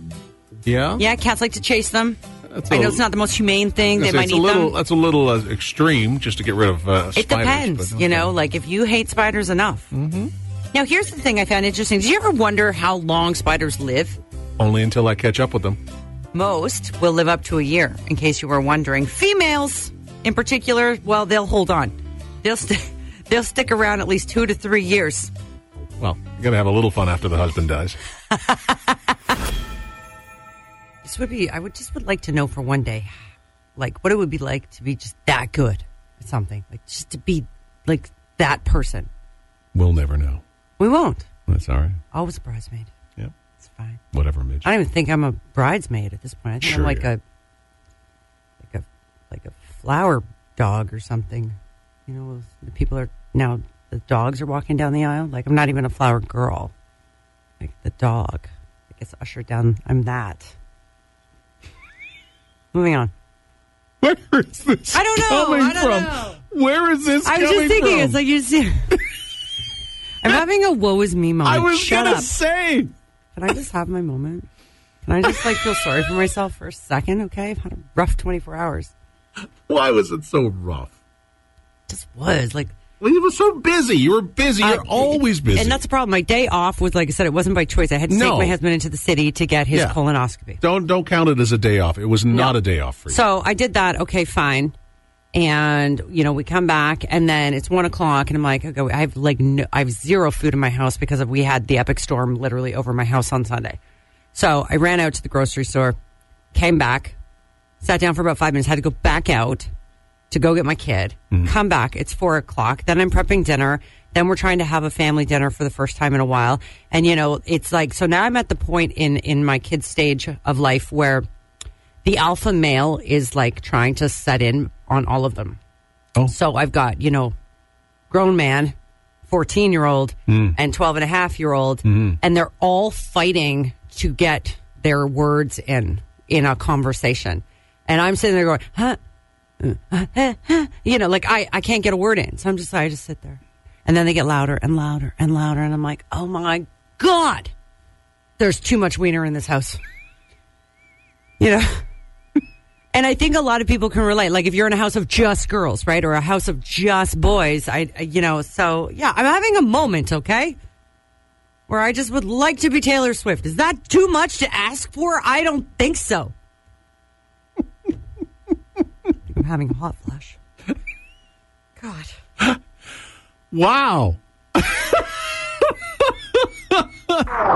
Yeah. Yeah, cats like to chase them. That's I a- know it's not the most humane thing. They might That's- that's a eat little. them. That's a little uh, extreme, just to get rid of. Uh, It spiders, depends, but you know. okay. Like if you hate spiders enough. Mm-hmm. Now, here's the thing I found interesting. Did you ever wonder how long spiders live? Only until I catch up with them. Most will live up to a year, in case you were wondering. Females, in particular, well, they'll hold on. They'll st- they'll stick around at least two to three years. Well, you gotta have a little fun after the husband dies. This would be. I would just would like to know for one day, like what it would be like to be just that good at something, like just to be like that person. We'll never know. We won't. That's all right. Always a bridesmaid. Yep. It's fine. Whatever, Midge. I don't even think I'm a bridesmaid at this point. I think Sure I'm like you are. a like a like a flower dog or something. You know, the people are now the dogs are walking down the aisle. Like I'm not even a flower girl. Like the dog that gets ushered down. I'm that. Moving on. Where is this I don't know. coming I don't from? know. Where is this I was coming just thinking. from? It's like you see. I'm having a woe is me moment. I was Shut gonna up. say. Can I just have my moment? Can I just like feel sorry for myself for a second? Okay, I've had a rough 24 hours. Why was it so rough? Just was like Well, you were so busy. You were busy. You're I- always busy. and that's the problem. My day off was like I said, it wasn't by choice. I had to No. take my husband into the city to get his Yeah. colonoscopy. don't don't count it as a day off. It was not a day off for you. So I did that. Okay, fine. And you know, we come back, and then it's one o'clock, and I'm like, okay, I have like no, I have zero food in my house because of, we had the epic storm literally over my house on Sunday. So I ran out to the grocery store, came back, sat down for about five minutes, had to go back out to go get my kid, Mm-hmm. come back. It's four o'clock. Then I'm prepping dinner. Then we're trying to have a family dinner for the first time in a while. And, you know, it's like, so now I'm at the point in, in my kid's stage of life where the alpha male is like trying to set in on all of them. Oh. So I've got, you know, grown man, 14 year old, and 12 and a half year old, and they're all fighting to get their words in in a conversation. And I'm sitting there going, huh? uh, huh, huh," You know, like I, I can't get a word in. So I'm just, I just sit there. And then they get louder and louder and louder. And I'm like, oh my God, there's too much wiener in this house. You know? And I think a lot of people can relate. Like if you're in a house of just girls, right, or a house of just boys, I, I- you know, so yeah, I'm having a moment, okay, where I just would like to be Taylor Swift. Is that too much to ask for? I don't think so. I'm having a hot flash. God, Wow.